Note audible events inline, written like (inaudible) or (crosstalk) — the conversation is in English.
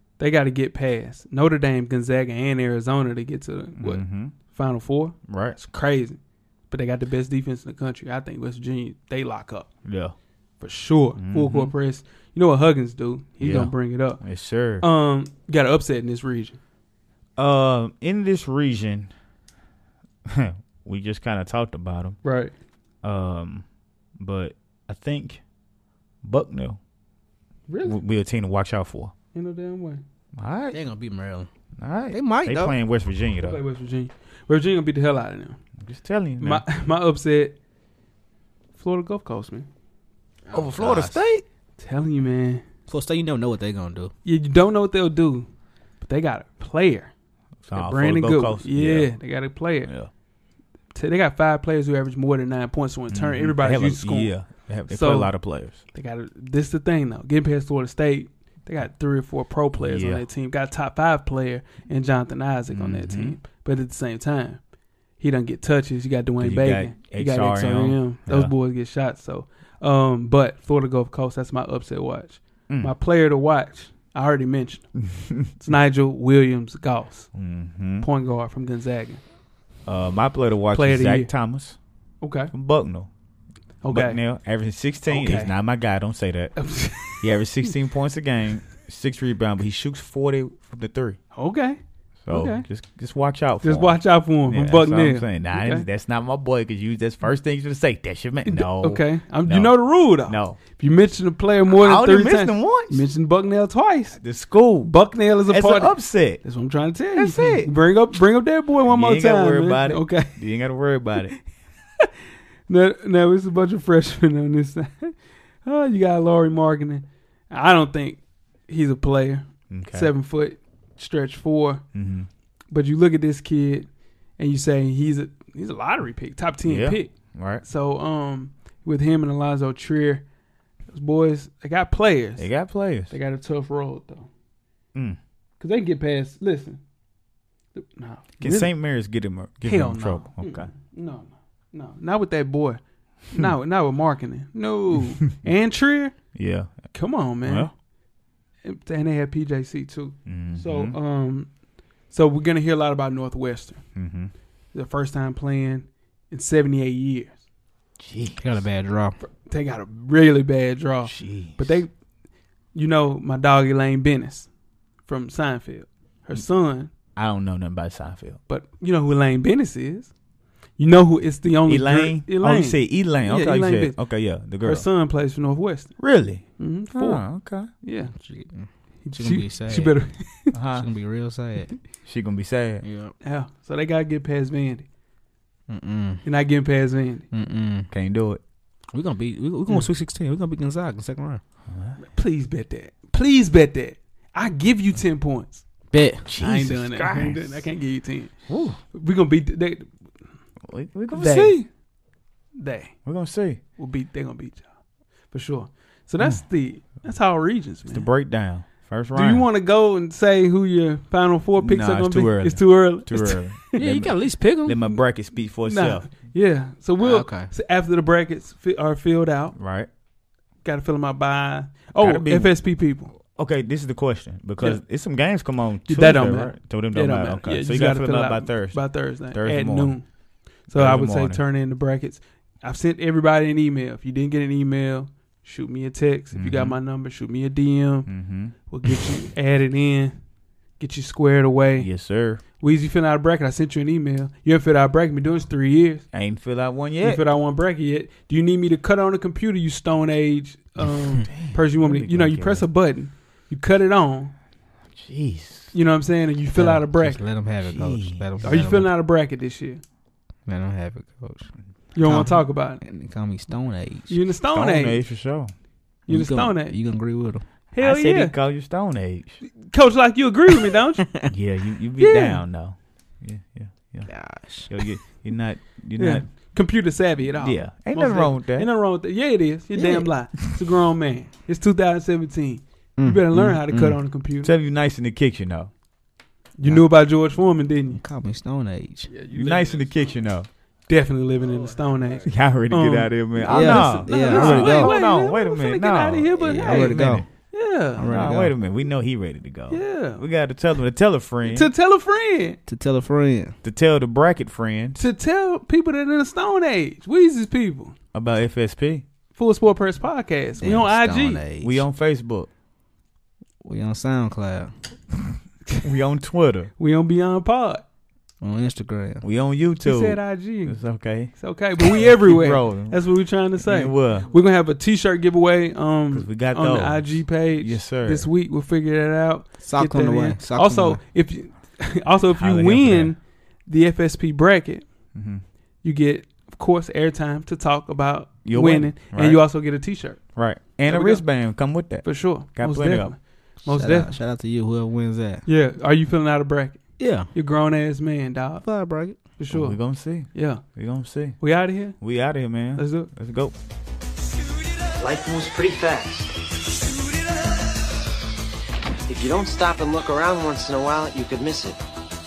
they got to get past Notre Dame, Gonzaga, and Arizona to get to the, what Mhm. Final Four. Right. That's crazy, but they got the best defense in the country. I think West Virginia they lock up Yeah. for sure. Full court press. You know what Huggins do? He's Mm-hmm. Yeah. gonna bring it up. Yes, sir. Um, got an upset in this region. Um, in this region, (laughs) we just kind of talked about them. Right. Um, but I think Bucknell Really? will be a team to watch out for. In no damn way. All right, They ain't gonna beat Maryland. all right. They might They though. playing West Virginia Play though. West Virginia. West Virginia gonna beat the hell out of them. I'm just telling you. My now. (laughs) my upset. Florida Gulf Coast, man. over Florida gosh. State. Telling you, man. Florida State, you don't know what they're gonna do. You you don't know what they'll do, but they got a player. Nah, That Brandon Florida Good. Gulf Coast. Yeah, they got a player. yeah. T- They got five players who average more than nine points. So in turn, Mhm. everybody's They have a- used to scoring. Yeah, they, have, they play So- a lot of players. They got a, this. the thing though. Getting past Florida State, they got three or four pro players on Yeah. their team. Got a top five player and Jonathan Isaac on that Mhm. team. But at the same time, he doesn't get touches. You got Dwayne You Bacon. got you got XRM. XRM. Those Yeah. boys get shots. So, um, but Florida Gulf Coast. That's my upset watch. Mm. (laughs) My player to watch. I already mentioned. him. it's Nigel Williams Goss, Mhm. point guard from Gonzaga. Uh, my player to watch Player of is the Zach year. Thomas Okay. from Bucknell. Okay. Bucknell averaging 16. Okay. He's not my guy. Don't say that. He averaged 16 points a game, six rebounds, but he shoots 40 from the three. (laughs) okay. So Okay. just just watch out for Just him. watch out for him Yeah, from that's what I'm Bucknell. saying. Nah, Okay. that's not my boy because you that's first thing you're going to say. That's your man. (laughs) No. Okay. I'm, You No. know the rule though. No. If you mention a player more I than only three missed times, him once. mention Bucknell twice. The school. Bucknell is a It's part. an Of, upset. that's what I'm trying to tell That's you. it. Bring up, bring up that boy one you more ain't time. gotta worry man. about it. Okay. (laughs) You ain't got to worry about it. Now, now it's a bunch of freshmen on this side. (laughs) oh, you got Laurie Markkinen. I don't think he's a player. (laughs) Okay. Seven foot, stretch four. Mhm. But you look at this kid, and you say he's a he's a lottery pick, top ten Yeah. pick. All right. So um, with him and Alonzo Trier, those boys they got players. They got players. They got a tough road though, Mm. cause they can get past. Listen, th- no, Can really- St. Mary's get him, get Hell him in no. trouble? Okay. no, no, no, not with that boy. no, not with marketing. (laughs) No, and Trier. Yeah. Come on, man. Well. And and they had PJC too. Mhm. So um, so we're gonna hear a lot about Northwestern. Mhm. The first time playing in seventy eight years. Gee. They got a bad draw. They got a really bad draw, Gee. but they you know my dog Elaine Bennis from Seinfeld. Her Mm. son, I don't know nothing about Seinfeld. but you know who Elaine Bennis is. You know who it's the only girl- Elaine? Oh, you Elaine. said Elaine. Yeah, Okay, you Elaine said- Benz. okay, yeah, the her girl. son plays for Northwestern. Really? hmm Four. Oh, okay. Yeah. She, she gonna be sad. she better. She Uh-huh. gonna be real (laughs) sad. She gonna be sad. Yep. Yeah. So they gotta get past Vandy. Mm-mm. You're not getting past Vandy. Mm-mm. Can't do it. We're gonna be we're Hmm. going to Sweet Sixteen. We're gonna be Gonzaga in the second round. Please bet that. Please bet that. I give you ten points. Bet. I ain't doing that. I, ain't doing that. I can't give you ten. We gonna beat. They, We, we gonna They. see. they We're gonna see. will beat. They gonna beat y'all for sure. So that's the that's how regions. Hmm. It's the man. breakdown. First round. Do you want to go and say who your final four picks Nah, are gonna it's too be? early. It's too early. Too It's (laughs) too- early. Yeah, Let you my- got at least pick them. Let my bracket speak for Nah. itself. Yeah. So we'll Ah, Ah, okay. so after the brackets fi- are filled out. Right. Got to fill them out by oh Gotta be- FSP people. Okay, this is the question because Yeah. it's some games come on. Yeah, Tuesday, that don't matter. right? So them They don't don't matter. matter. Okay, Yeah, so you just got gotta to fill fill out by out Thursday. By Thursday, Thursday at morning. noon. So I Thursday would say morning. turn in the brackets. I've sent everybody an email. If you didn't get an email, shoot me a text. If you got Mhm. my number, shoot me a DM. Mm-hmm. We'll get you (laughs) added in, get you squared away. Yes, sir. Weezy fill out a bracket. I sent you an email. You haven't filled out a bracket. Been doing this three years. Ain't fill out one You You yet. filled out one bracket yet? Do you need me to cut on the computer? You stone age (laughs) um, person. You want me? Let To, me you know, go you get press it. a button, you cut it on. Jeez. You know what I'm saying? And you fill Yeah, out a Just bracket. let them have it, coach. Jeez. Let 'em- Are let you 'em- filling out a bracket this year? Let them have it, coach. You don't want to Nah. talk about it. And they call me Stone Age. You in the stone, age. for sure. You in the gonna, stone age. You gonna agree with them? Hell I said yeah, he call you Stone Age. (laughs) Coach. Like you agree with me, don't (laughs) you? (laughs) yeah, you you be Yeah. down though. Yeah, yeah, yeah. Gosh. Yo, you you're not you're Yeah. Computer savvy at all? not. Yeah, ain't Most nothing wrong with Ain't that. nothing wrong with that. Yeah, it is. You're Yeah. damn lie. It's a grown man. It's 2017. You better learn how to Mm-hmm. cut on the computer. Tell you nice in the kitchen though. Mm-hmm. You knew about George Foreman, didn't you? Call me Stone Age. Yeah, You nice in the kitchen though. (laughs) Definitely living in the Stone Age. Y'all ready to get Um, out of here, man? yeah, Oh, no. listen, yeah, no, I'm ready to wait, go. Hold on, wait a I'm finna minute. get out of here, No, but Yeah, hey, I'm ready to go. yeah, I'm ready to no, go. wait a minute. We know he ready to go. yeah. We got to tell him to tell a friend, To tell a friend, To tell a friend. to tell the bracket friend to tell people that in the Stone Age, Weezy's people, about FSP. Full Sport Press Podcast. We Damn, on IG. Stone Age. We on Facebook. We on SoundCloud. We on Twitter. We on Beyond Pod. We on Instagram. We on He YouTube. said IG. it's okay. It's okay, but we (laughs) Keep everywhere. rolling. That's what we're trying to say. Yeah, well, We're gonna have a T-shirt giveaway 'cause um we got on the those. IG page. Yes, sir. This week we'll figure that out. Sock Get on the that way. in. Sock on the also, way. if you (laughs) also if Holla you at him for win the FSP bracket, hmm you get of course airtime to talk about You're winning, winning, right. and you also get a T-shirt Right. And There a we go. wristband come with that. for sure. Got Most plenty of definitely. Most shout out, definitely. shout out to you, whoever wins that. Yeah. Are you filling out a bracket? Yeah. You're a grown ass man, dog. Fly bracket. For sure. We're going to see. Yeah. We're going to see. We out of here. We out of here, man. Let's do it. Let's go. Life moves pretty fast. If you don't stop and look around once in a while, you could miss it.